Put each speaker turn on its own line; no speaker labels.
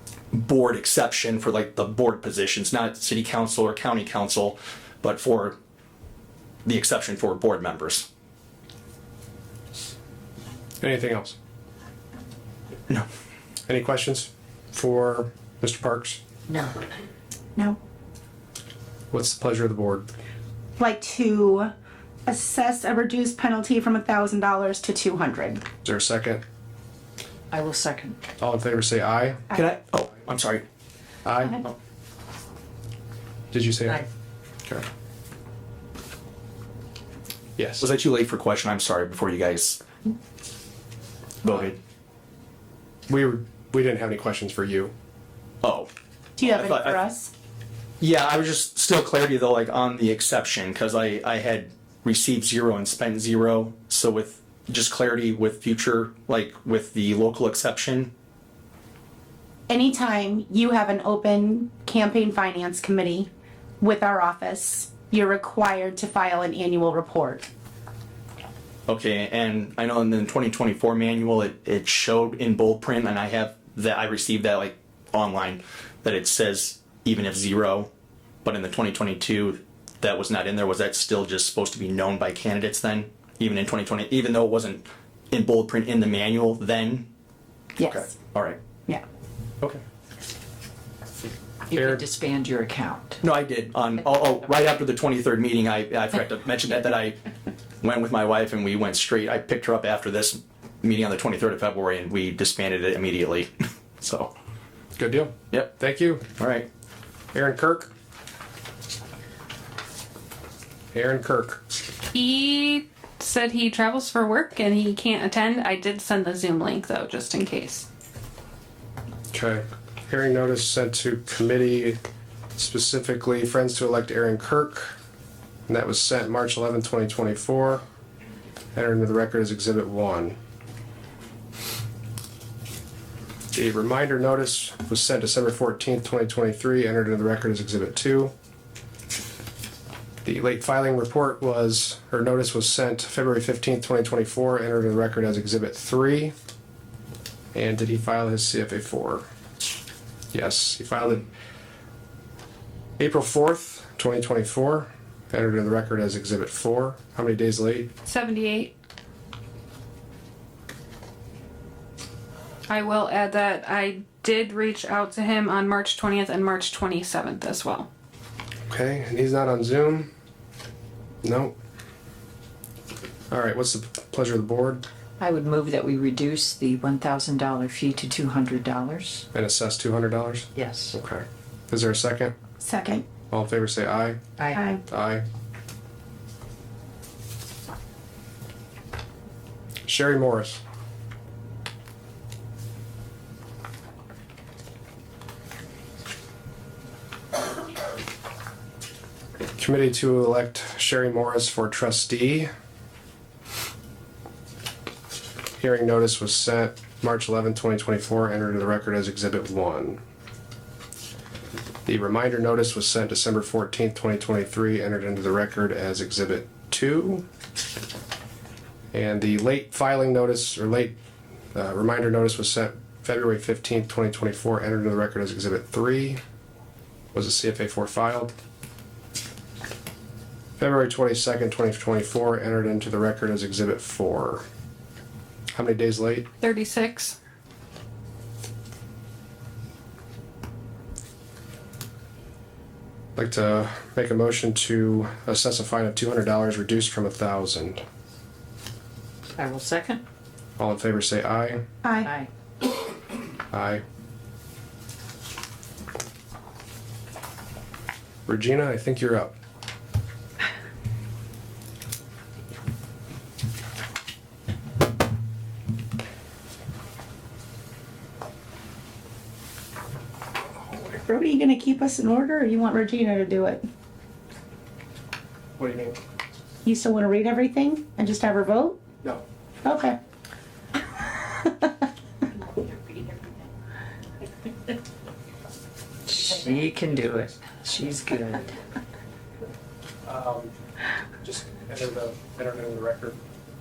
board exception for like the board positions, not city council or county council, but for the exception for board members.
Anything else?
No.
Any questions for Mr. Parks?
No.
No.
What's the pleasure of the board?
Like to assess a reduced penalty from $1,000 to 200.
Is there a second?
I will second.
All in favor say aye.
Can I? Oh, I'm sorry.
Aye. Did you say aye? Okay. Yes.
Was I too late for question? I'm sorry before you guys voted.
We, were- we didn't have any questions for you.
Oh,
Do you have
I
any
thought-
for
I-
us?
yeah. I was just still clarity though, like on the exception, because I I had received zero and spent zero. So with just clarity with future, like with the local exception.
Anytime you have an open campaign finance committee with our office, you're required to file an annual report.
Okay, and I know in the 2024 manual it it showed in bold print, and I have that I received that like online that it says even if zero, but in the 2022 that was not in there. Was that still just supposed to be known by candidates then? Even in 2020, even though it wasn't in bold print in the manual then.
Yes.
All right.
Yeah.
Okay.
You
Fair.
can disband your account.
No, I did. On oh, oh right after the 23rd meeting, I I forgot to mention that that I went with my wife and we went straight. I picked her up after this meeting on the 23rd of February and we disbanded it immediately. so,
Good deal.
yep.
Thank you.
All right.
Aaron Kirk. Aaron Kirk.
He said he travels for work and he can't attend. I did send the Zoom link though, just in case.
Okay. Hearing notice sent to committee specifically Friends to Elect Aaron Kirk. And that was sent March 11, 2024. Entered into the record as Exhibit 1. The reminder notice was sent December 14, 2023. Entered into the record as Exhibit 2. The late filing report was, or notice was sent February 15, 2024. Entered into the record as Exhibit 3. And did he file his CFA four? Yes, he filed it April fourth, twenty twenty-four, entered in the record as exhibit four. How many days late?
78. I will add that I did reach out to him on March 20th and March 27th as well.
Okay, and he's not on Zoom? No. All right, what's the pleasure of the board?
I would move that we reduce the one thousand dollar fee to two hundred dollars.
And assess two hundred dollars?
Yes.
Okay. Is there a second?
Second.
All in favor, say aye.
I,
Aye.
Aye. Sherry Morris. Committee to elect Sherry Morris for trustee. Hearing notice was sent March 11, 2024, entered into the record as Exhibit 1. The reminder notice was sent December 14th, 2023, entered into the record as Exhibit 2. And the late filing notice, or late uh, reminder notice was sent February 15th, 2024, entered into the record as Exhibit 3. Was the CFA 4 filed? February 22nd, 2024, entered into the record as Exhibit 4. How many days late?
36.
Like to make a motion to assess a fine of two hundred dollars reduced from a thousand.
I will second.
All in favor, say aye.
Aye.
I,
Aye. Regina, I think you're up.
Brody, you going to keep us in order or you want Regina to do it?
What do you mean?
You still want to read everything and just have her vote?
No.
Okay.
she can do it. She's good.
Um, just enter the, enter it in the record.